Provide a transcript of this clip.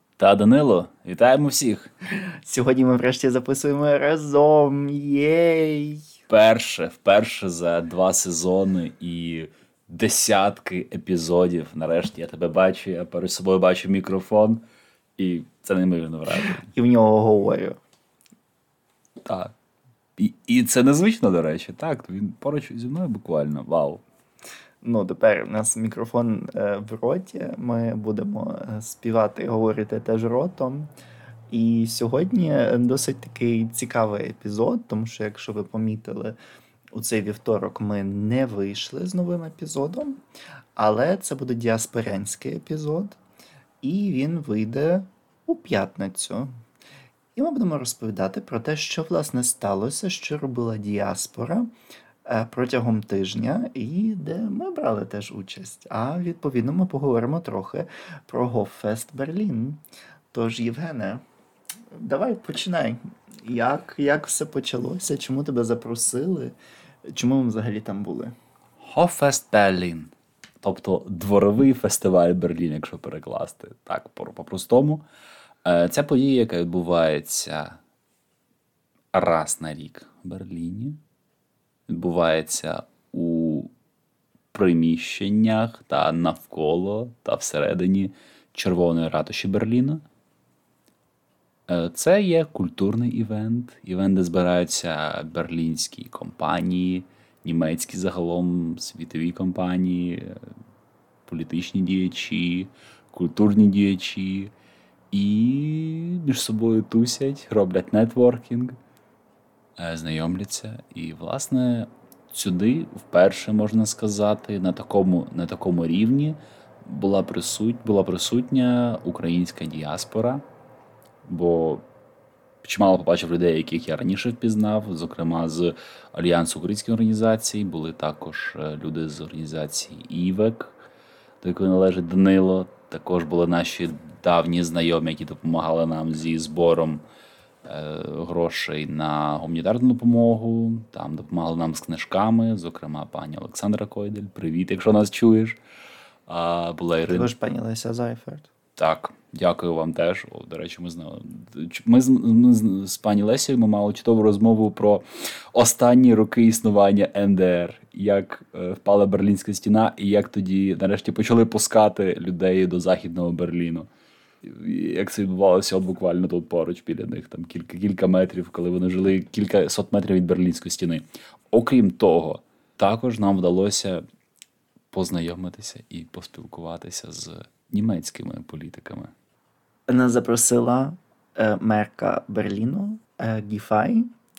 Та Данило, вітаємо всіх! Сьогодні ми врешті записуємо разом. Єй! Вперше, вперше за два сезони і десятки епізодів. Нарешті я тебе бачу, я перед собою бачу мікрофон, і це неймовірно враження. І в нього говорю. Так. І, і це незвично, до речі. Так, він поруч зі мною буквально. Вау. Ну, тепер у нас мікрофон е, в роті. Ми будемо е, співати і говорити теж ротом. І сьогодні досить такий цікавий епізод, тому що, якщо ви помітили, у цей вівторок ми не вийшли з новим епізодом, але це буде діаспорянський епізод, і він вийде у п'ятницю. І ми будемо розповідати про те, що власне сталося, що робила діаспора е, протягом тижня, і де ми брали теж участь. А відповідно ми поговоримо трохи про Гоффест Берлін. Тож, Євгене, давай починай. Як, як все почалося? Чому тебе запросили? Чому ми взагалі там були? Хофест Берлін. Тобто дворовий фестиваль Берлін, якщо перекласти так по-простому. Е, Ця подія, яка відбувається раз на рік в Берліні, відбувається у приміщеннях та навколо та всередині Червоної ратуші Берліна. Е, Це є культурний івент, івент, де збираються берлінські компанії, німецькі загалом світові компанії, е, політичні діячі, культурні діячі і між собою тусять, роблять нетворкінг, е, знайомляться. І, власне, сюди вперше можна сказати, на такому, на такому рівні була присут, була присутня українська діаспора, бо чимало побачив людей, яких я раніше впізнав, зокрема з Альянсу українських організацій, були також е, люди з організації ІВЕК, до якої належить Данило. Також були наші давні знайомі, які допомагали нам зі збором е, грошей на гуманітарну допомогу. Там допомагали нам з книжками, зокрема, пані Олександра Койдель. Привіт, якщо нас чуєш. А, була Ірина. Також пані Леся Зайферт. Так, дякую вам теж. О, до речі, ми знали. Ми з, ми з, пані Лесією ми мали чудову розмову про останні роки існування НДР, як е, впала Берлінська стіна, і як тоді нарешті почали пускати людей до Західного Берліну. Як це відбувалося от буквально тут поруч біля них, там кілька кілька метрів, коли вони жили кілька сот метрів від Берлінської стіни. Окрім того, також нам вдалося познайомитися і поспілкуватися з німецькими політиками. Нас запросила е, мерка Берліну е, Гіфай,